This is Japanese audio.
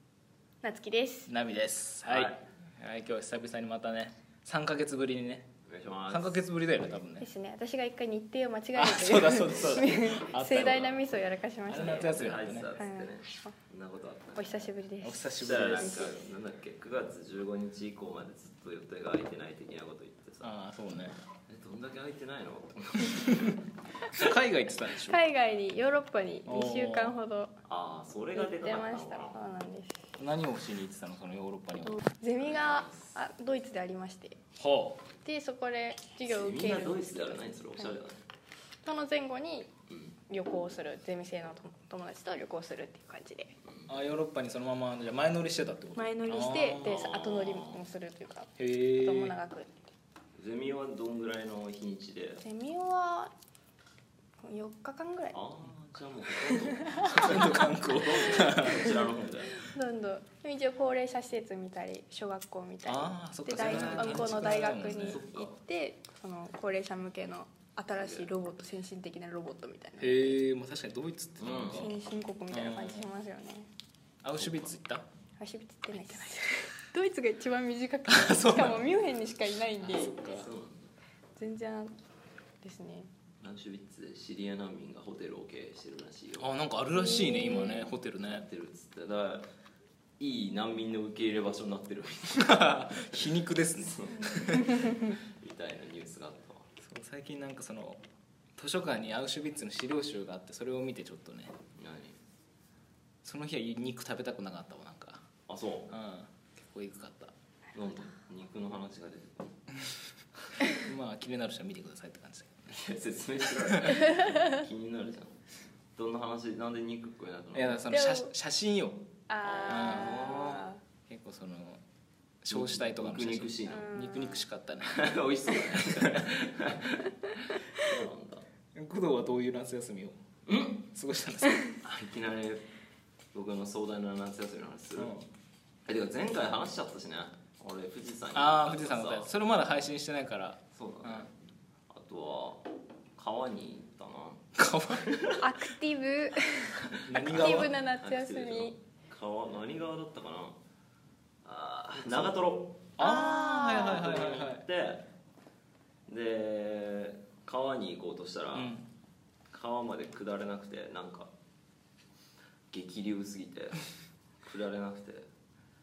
なつきですナミですはい、ははいい今日は久々にまたね3か月ぶりにね藤お願いします3か月ぶりだよね多分でねすね私が一回日程を間違えるあそうだ そうだそうだあったよ盛大なミスをやらかしましあたれ夏ね休みだったねあいつだっつってねはいそんなことあったお久しぶりおです久しそしぶたらりなんでかすなんだっけ9月15日以降までずっと予定が空いてない的なこと言ってさああそうねえどんだけ空いてないの海外行ってたんでしょ海外にヨーロッパに2週間ほどああそれ行がっでてかかったまのしたかなそうなんです何をしに行ってたのそのヨーロッパにはゼミがあドイツでありましてほでそこで授業を受みんけなるドイツでやらないんですよおしゃれだねその前後にうん旅行するゼミ生の友達と旅行するっていう感じでうあヨーロッパにそのままじゃあ前乗りしてたってこと前乗りしてであー後乗りもするというかへとえても長くゼミはどんぐらいの日にちでゼミは4日間ぐらいああじゃあもうほとんど観光こちらの方でどんどん一応高齢者施設見たり小学校見たりあーそっかで大それは学向こうの大学建に築だもんね行ってその高齢者向けの新しいロボット先進的なロボットみたいなへえまあ確かにドイツってなんか、先進国みたいな感じしますよねアウシュビッツ行ったアシビってないじゃない ですかドイツが一番短くてそしうなかのもミュンヘンにしかいないんでそうなんだ全然ですねランシュビッツでシリア難民がホテルを経営してるらしいよあなんかあるらしいね今ねホテルねやってるっつってだからいい難民の受け入れ場所になってる皮肉ですねみたいなニュースがあったわそう最近なんかその図書館にアウシュビッツの資料集があってそれを見てちょっとね何その日は肉食べたくなかったわなんかあそううん結構いくかったなんと肉の話が出てくまあ気になる人は見てくださいって感じだける説明しろよ 気になるじゃんどんな話なんで肉食えなくなどいやだっからその写でも写真よああ結構その焼死体とかの写真肉肉しいなうん肉肉しかったねた 美味しそうだねそうなんだ工藤はどういう夏休みをうん過ごしたんですか、あいきなり僕の壮大な夏休みの話すうる、んえてか前回話しちゃったしね俺富士山にああ富士山の歌さそれまだ配信してないからそううんだね、あとは川に行ったなかわーアクティブいアクティブな夏休み川何川だったかなあー長瀞ああはいはいはいはいは行いってで川に行こうとしたら、うん川まで下れなくてなんか激流すぎ て下れなくて